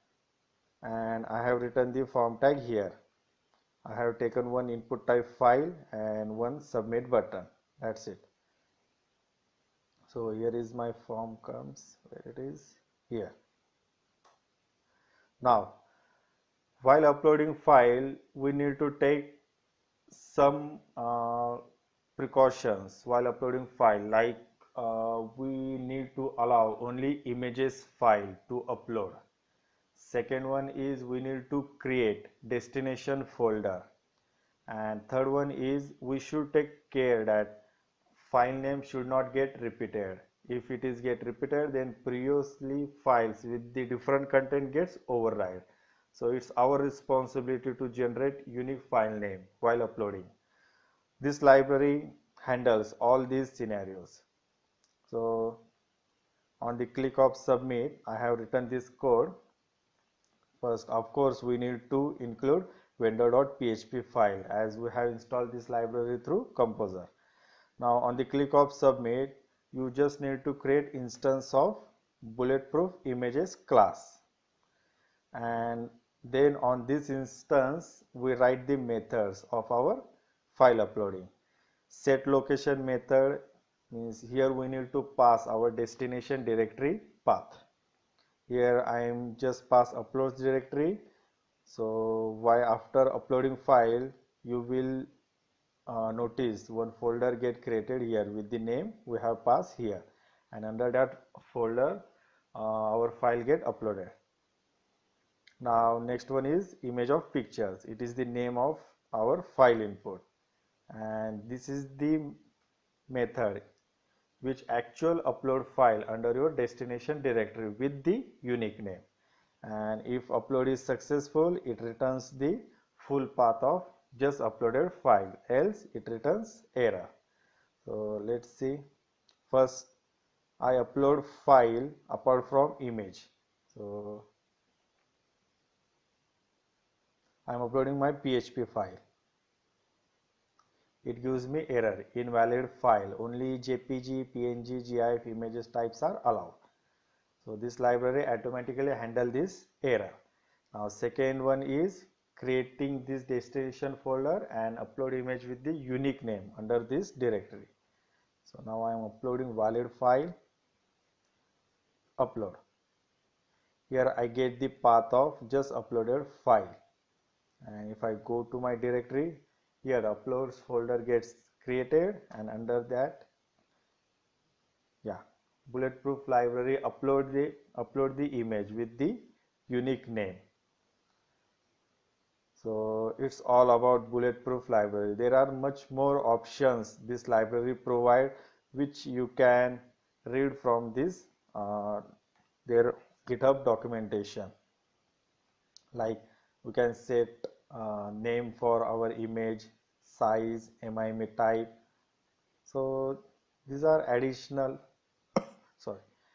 and I have written the form tag here. I have taken one input type file and one submit button. That's it so here is my form comes. Where it is? Here. Now while uploading file we need to take some uh, precautions while uploading file. Like uh, we need to allow only images file to upload. Second one is we need to create destination folder. And third one is we should take care that file name should not get repeated. If it is get repeated then previously files with the different content gets override. So it's our responsibility to generate unique file name while uploading. This library handles all these scenarios. So on the click of submit i have written this code. First of course we need to include vendor.php file as we have installed this library through composer now on the click of submit you just need to create instance of bulletproof images class. And then on this instance we write the methods of our file uploading. Set location method means here we need to pass our destination directory path. Here I am just pass uploads directory. So why after uploading file you will uh, notice one folder get created here with the name we have passed here. And under that folder uh, our file get uploaded. Now next one is image of pictures. It is the name of our file input. And this is the method which actual upload file under your destination directory with the unique name. And if upload is successful it returns the full path of just uploaded file else it returns error. So let's see. First I upload file apart from image. So I am uploading my PHP file. It gives me error. Invalid file. Only jpg png gif images types are allowed. So this library automatically handle this error. Now second one is creating this destination folder and upload image with the unique name under this directory. So now i am uploading valid file upload. Here i get the path of just uploaded file. And if i go to my directory here uploads folder gets created and under that yeah bulletproof library upload the upload the image with the unique name so it's all about bulletproof library. There are much more options this library provide which you can read from this uh, their github documentation. Like we can set uh, name for our image size MIME type. So these are additional sorry